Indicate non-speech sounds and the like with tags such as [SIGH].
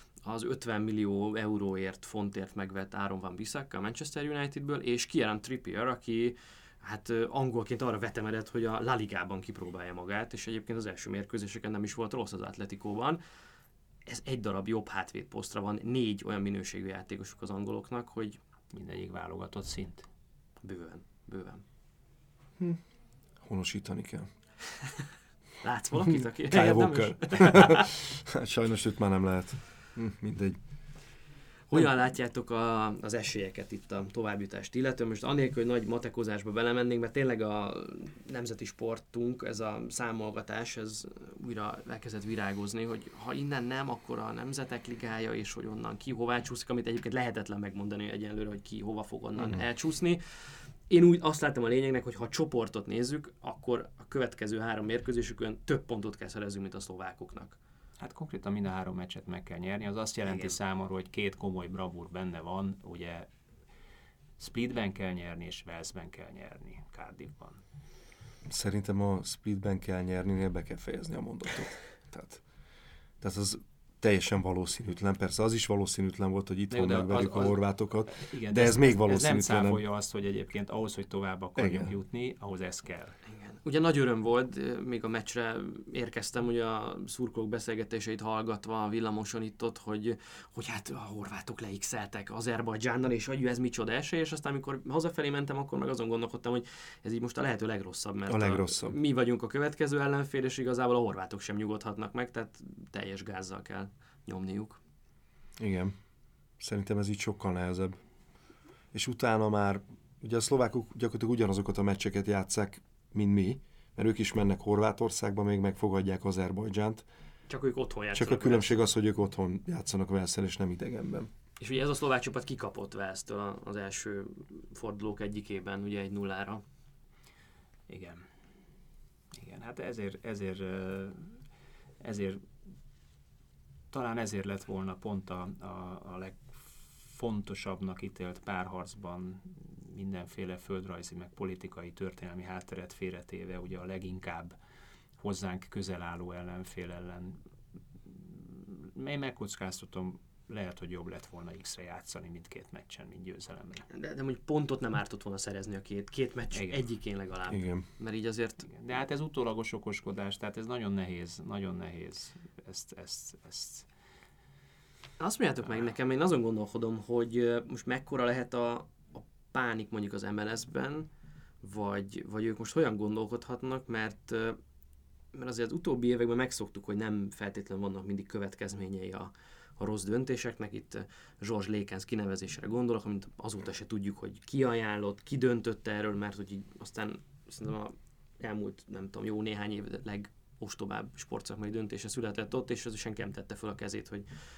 az 50 millió euróért, fontért megvett Áron Van Bissaka a Manchester Unitedből, és Kieran Trippier, aki hát angolként arra vetemedett, hogy a La Ligában kipróbálja magát, és egyébként az első mérkőzéseken nem is volt rossz az Atletikóban. Ez egy darab jobb hátvéd posztra van, négy olyan minőségű játékosuk az angoloknak, hogy Mindegyik válogatott szint. bőven, bőven. Honosítani kell. Látsz valakit, aki Kyle Walker. [LAUGHS] Hát sajnos őt már nem lehet. Hm, mindegy. Hogyan látjátok a, az esélyeket itt a továbbjutást illetően? Most anélkül, hogy nagy matekozásba belemennénk, mert tényleg a nemzeti sportunk, ez a számolgatás, ez újra elkezdett virágozni, hogy ha innen nem, akkor a nemzetek ligája, és hogy onnan ki hová csúszik, amit egyébként lehetetlen megmondani egyenlőre, hogy ki hova fog onnan Mhm. elcsúszni. Én úgy azt látom a lényegnek, hogy ha a csoportot nézzük, akkor a következő három mérkőzésükön több pontot kell szerezni, mint a szlovákoknak. Hát konkrétan mind a három meccset meg kell nyerni. Az azt jelenti Igen. számomra, hogy két komoly bravúr benne van. Ugye Splitben kell nyerni, és Walesben kell nyerni, Cardiffban. Szerintem a splitben kell nyerni, be kell fejezni a mondatot. Tehát, tehát az teljesen valószínűtlen. Persze az is valószínűtlen volt, hogy itt jó, de megverjük az- a horvátokat. Igen, De ez még Ez nem cáfolja azt, hogy egyébként ahhoz, hogy tovább akarjunk Igen. jutni, ahhoz ez kell. Igen. Ugye nagy öröm volt, eh, még a meccsre érkeztem, ugye a szurkolók beszélgetéseit hallgatva a villamoson itt ott, hogy, hogy hát a horvátok leixeltek Azerbajdzsánnal, és hogy ez micsoda esély, és aztán amikor hazafelé mentem, akkor meg azon gondolkodtam, hogy ez így most a lehető legrosszabb, mert A legrosszabb. mi vagyunk a következő ellenfél, és igazából a horvátok sem nyugodhatnak meg, tehát teljes gázzal kell nyomniuk. Igen. Szerintem ez így sokkal nehezebb. És utána már, ugye a szlovákok gyakorlatilag ugyanazokat a meccseket játszák, mint mi, mert ők is mennek Horvátországba, még megfogadják Azerbajdzsánt. Csak ők otthon Csak játszanak. a különbség az, hogy ők otthon játszanak Velszel, és nem idegenben. És ugye ez a szlovák csapat kikapott Velsztől az első fordulók egyikében, ugye egy nullára. Igen. Igen, hát ezért, ezért, ezért talán ezért lett volna pont a, a, a legfontosabbnak ítélt párharcban mindenféle földrajzi, meg politikai, történelmi hátteret félretéve, ugye a leginkább hozzánk közel álló ellenfél ellen. Én megkockáztatom, lehet, hogy jobb lett volna X-re játszani mindkét meccsen, mint győzelemre. De, de mondjuk pontot nem ártott volna szerezni a két, két meccs Igen. egyikén legalább. Igen. Mert így azért Igen. De hát ez utólagos okoskodás, tehát ez nagyon nehéz, nagyon nehéz ezt, ezt, ezt azt mondjátok meg nekem, én azon gondolkodom, hogy most mekkora lehet a, a pánik mondjuk az MLS-ben, vagy, vagy ők most hogyan gondolkodhatnak, mert mert azért az utóbbi években megszoktuk, hogy nem feltétlenül vannak mindig következményei a, a rossz döntéseknek. Itt ö, George Lékenz kinevezésére gondolok, amit azóta se tudjuk, hogy ki ajánlott, ki döntött erről, mert hogy így aztán szerintem a elmúlt, nem tudom, jó néhány év legostobább sportszakmai döntése született ott, és ez senki nem tette fel a kezét, hogy